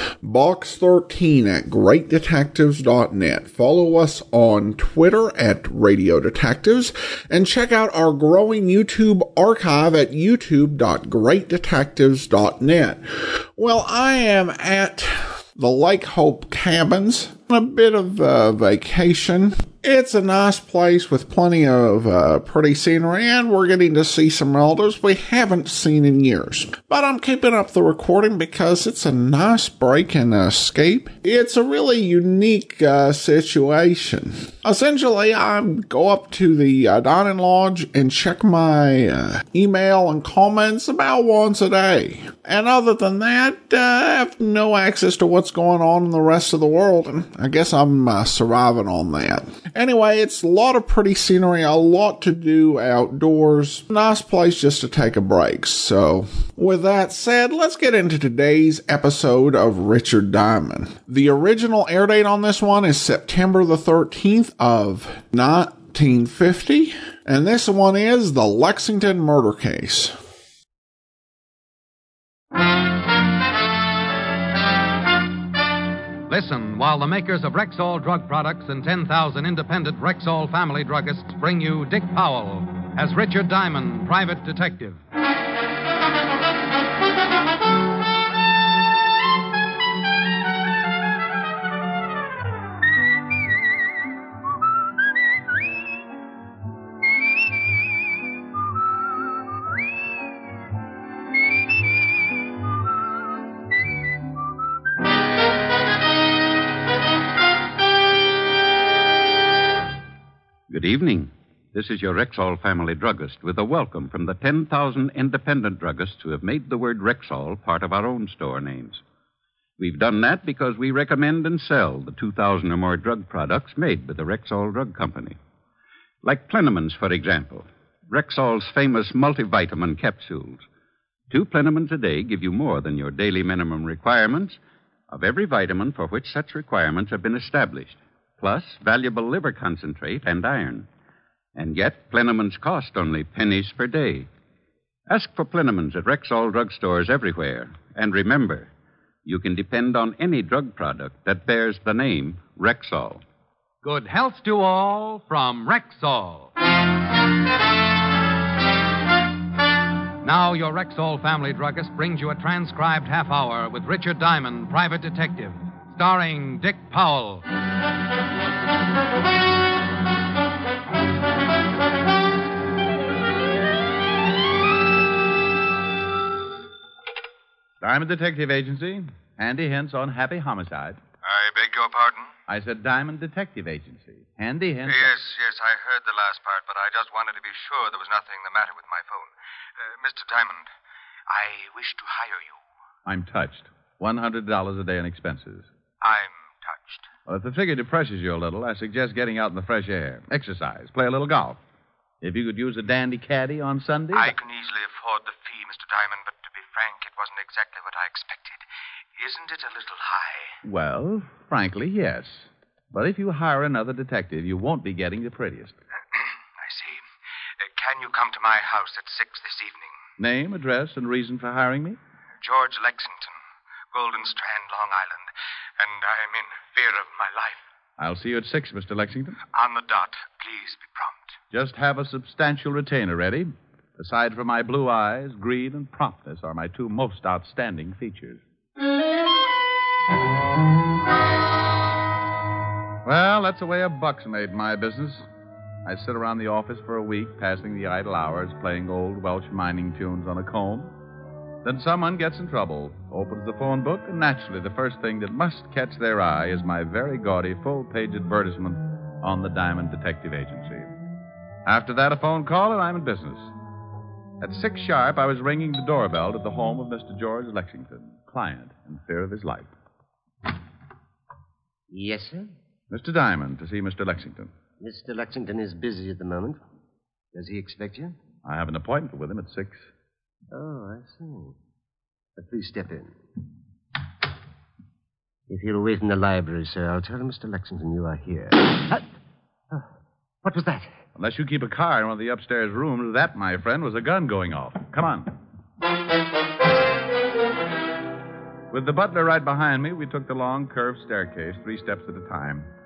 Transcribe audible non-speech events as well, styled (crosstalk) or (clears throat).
box13 at greatdetectives.net. Follow us on Twitter at Radio Detectives and check out our growing YouTube archive at youtube.greatdetectives.net. Well, I am at the Lake Hope Cabins, a bit of a vacation. It's a nice place with plenty of uh, pretty scenery, and we're getting to see some relatives we haven't seen in years. But I'm keeping up the recording because it's a nice break and escape. It's a really unique uh, situation. Essentially, I go up to the uh, dining lodge and check my uh, email and comments about once a day. And other than that, uh, I have no access to what's going on in the rest of the world, and I guess I'm uh, surviving on that. Anyway, it's a lot of pretty scenery, a lot to do outdoors, nice place just to take a break. So, with that said, let's get into today's episode of Richard Diamond. The original air date on this one is September the 13th of not. 1950, and this one is the Lexington murder case. Listen while the makers of Rexall drug products and 10,000 independent Rexall family druggists bring you Dick Powell as Richard Diamond, private detective. Good evening. This is your Rexall family druggist with a welcome from the 10,000 independent druggists who have made the word Rexall part of our own store names. We've done that because we recommend and sell the 2,000 or more drug products made by the Rexall Drug Company. Like Plenamins, for example, Rexall's famous multivitamin capsules. Two Plenamins a day give you more than your daily minimum requirements of every vitamin for which such requirements have been established plus valuable liver concentrate and iron. And yet, Plenamins cost only pennies per day. Ask for Plenamins at Rexall drugstores everywhere. And remember, you can depend on any drug product that bears the name Rexall. Good health to all from Rexall. Now, your Rexall family druggist brings you a transcribed half hour with Richard Diamond, private detective, starring Dick Powell. Diamond Detective Agency. Handy hints on happy homicide. I beg your pardon? I said Diamond Detective Agency. Handy hints. Yes, yes, I heard the last part, but I just wanted to be sure there was nothing the matter with my phone. Uh, Mr. Diamond, I wish to hire you. I'm touched. $100 a day in expenses. I'm touched. Well, if the figure depresses you a little, I suggest getting out in the fresh air. Exercise. Play a little golf. If you could use a dandy caddy on Sunday. I can easily afford the fee, Mr. Diamond, but to be frank, it wasn't exactly what I expected. Isn't it a little high? (clears throat) Well, frankly, yes. But if you hire another detective, you won't be getting the prettiest. I see. Uh, can you come to my house at six this evening? Name, address, and reason for hiring me? George Lexington, Golden Strand, Long Island. And I'm in fear of my life. I'll see you at six, Mr. Lexington. On the dot, please be prompt. Just have a substantial retainer ready. Aside from my blue eyes, greed and promptness are my two most outstanding features. Well, that's the way a buck's made in my business. I sit around the office for a week, passing the idle hours, playing old Welsh mining tunes on a comb. Then someone gets in trouble, opens the phone book, and naturally the first thing that must catch their eye is my very gaudy full page advertisement on the Diamond Detective Agency. After that, a phone call, and I'm in business. At six sharp, I was ringing the doorbell at the home of Mr. George Lexington, client in fear of his life. Yes, sir. Mr. Diamond to see Mr. Lexington. Mr. Lexington is busy at the moment. Does he expect you? I have an appointment with him at six. Oh, I see. But please step in. If you'll wait in the library, sir, I'll tell Mr. Lexington you are here. Uh, Huh? Oh, what was that? Unless you keep a car in one of the upstairs rooms, that, my friend, was a gun going off. Come on. With the butler right behind me, we took the long curved staircase, three steps at a time.